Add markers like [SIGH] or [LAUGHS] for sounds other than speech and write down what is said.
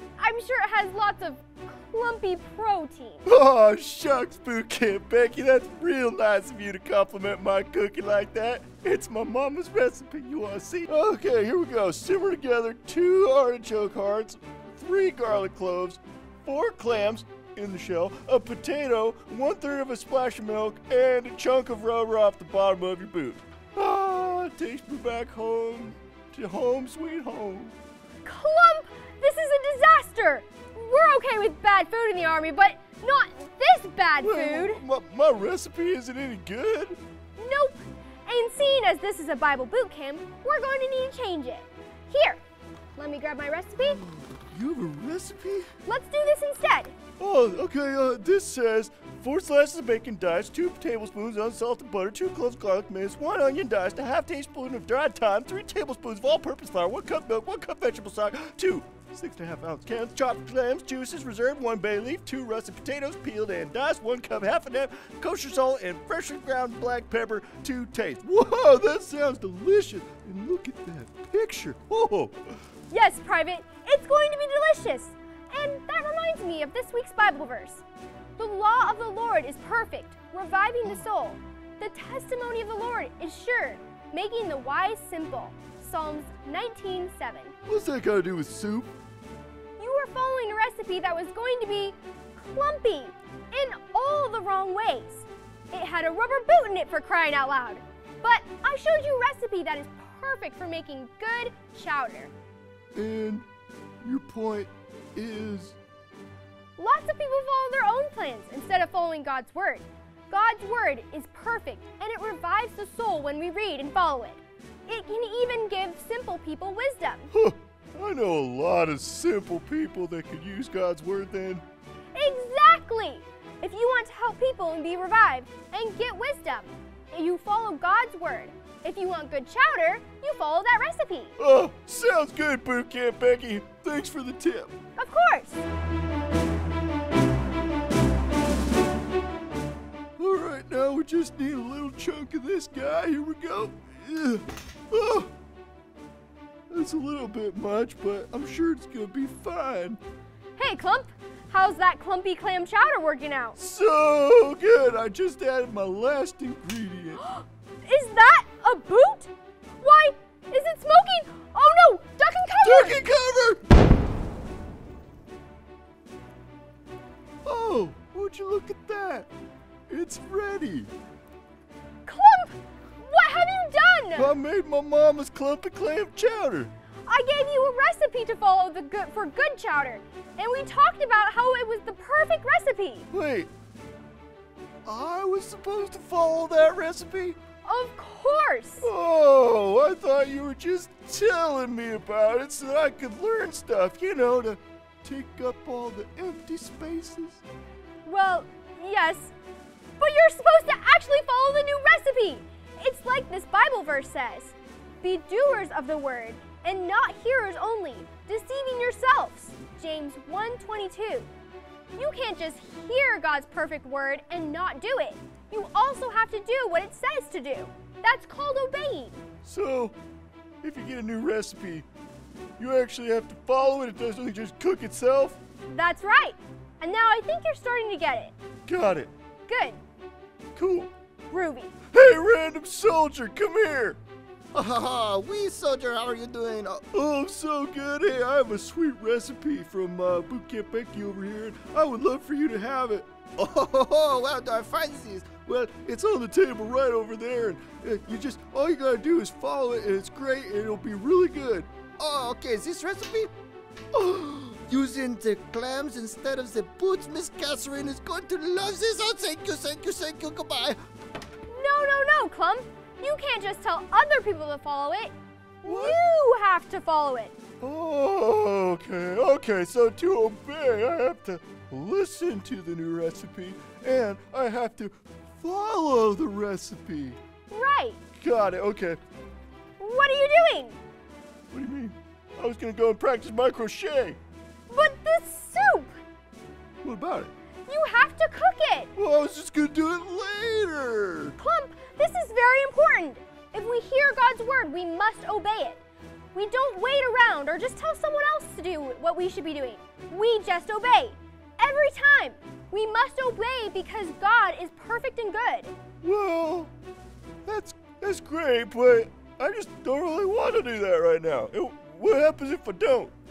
I'm sure it has lots of clumpy protein. [LAUGHS] Oh, shucks, boot camp Becky. That's real nice of you to compliment my cooking like that. It's my mama's recipe. You want to see? Okay, here we go. Simmer together two artichoke hearts, three garlic cloves, four clams in the shell, a potato, one third of a splash of milk, and a chunk of rubber off the bottom of your boot. Ah, takes me back home to home, sweet home. Clump! This is a disaster! we're okay with bad food in the army, but not this bad food. My, my recipe isn't any good. Nope. And seeing as this is a Bible boot camp, we're going to need to change it. Here, let me grab my recipe. You have a recipe? Let's do this instead. Oh, okay. Uh, this says four slices of bacon diced, two tablespoons of unsalted butter, two cloves of garlic minced, one onion diced, a half teaspoon of dried thyme, three tablespoons of all-purpose flour, one cup milk, one cup vegetable stock, two six and a half ounce cans, chopped clams, juices reserved, one bay leaf, two russet potatoes peeled and diced, one cup, half an half, kosher salt, and freshly ground black pepper to taste. Whoa, that sounds delicious! And look at that picture. Oh, Yes, Private, it's going to be delicious. And that reminds me of this week's Bible verse. The law of the Lord is perfect, reviving the soul. The testimony of the Lord is sure, making the wise simple. Psalms 19:7. what's that got to do with soup? Were following a recipe that was going to be clumpy in all the wrong ways. It had a rubber boot in it for crying out loud. But I showed you a recipe that is perfect for making good chowder. And your point is. Lots of people follow their own plans instead of following God's word. God's word is perfect and it revives the soul when we read and follow it. It can even give simple people wisdom. I know a lot of simple people that could use God's word then. Exactly! If you want to help people and be revived and get wisdom, you follow God's word. If you want good chowder, you follow that recipe. Oh, sounds good, Boot Camp Becky. Thanks for the tip. Of course. All right, now we just need a little chunk of this guy. Here we go. Ugh. Oh, that's a little bit much, but I'm sure it's gonna be fine. Hey, Clump, how's that clumpy clam chowder working out? So good. I just added my last ingredient. [GASPS] Is that a boot? Why, is it smoking? Oh no, duck and cover! Turkey cover! Oh, would you look at that? It's ready. Clump, I made my mama's clumpy clam chowder. I gave you a recipe to follow the good for good chowder, and we talked about how it was the perfect recipe. Wait, I was supposed to follow that recipe? Of course. Oh, I thought you were just telling me about it so that I could learn stuff, you know, to take up all the empty spaces. Well, yes, but you're supposed to actually follow the new recipe. It's like this Bible verse says Be doers of the word, and not hearers only, deceiving yourselves. James 1:22. You can't just hear God's perfect word and not do it. You also have to do what it says to do. That's called obeying. So, if you get a new recipe, you actually have to follow it. It doesn't just cook itself. That's right. And now I think you're starting to get it. Got it. Good. Cool. Ruby. Hey, random soldier, come here. [LAUGHS] Haha, wee soldier, how are you doing? Uh, Oh, I'm so good. Hey, I have a sweet recipe from uh, Boot Camp Becky over here, and I would love for you to have it. [LAUGHS] oh, where do I find this? Well, it's on the table right over there, and uh, you just all you gotta do is follow it, and it's great, and it'll be really good. Oh, okay, is this recipe? [GASPS] Using the clams instead of the boots, Miss Catherine is going to love this. Oh, thank you, thank you, thank you, goodbye. No, no, no, Clump. You can't just tell other people to follow it. What? You have to follow it. Oh, okay, okay. So to obey, I have to listen to the new recipe, and I have to follow the recipe. Right. Got it. Okay. What are you doing? What do you mean? I was gonna go and practice my crochet. But the soup! What about it? You have to cook it. Well, I was just gonna do it. Clump, this is very important. If we hear God's word, we must obey it. We don't wait around or just tell someone else to do what we should be doing. We just obey. Every time. We must obey because God is perfect and good. Well, that's that's great, but I just don't really want to do that right now. It, what happens if I don't?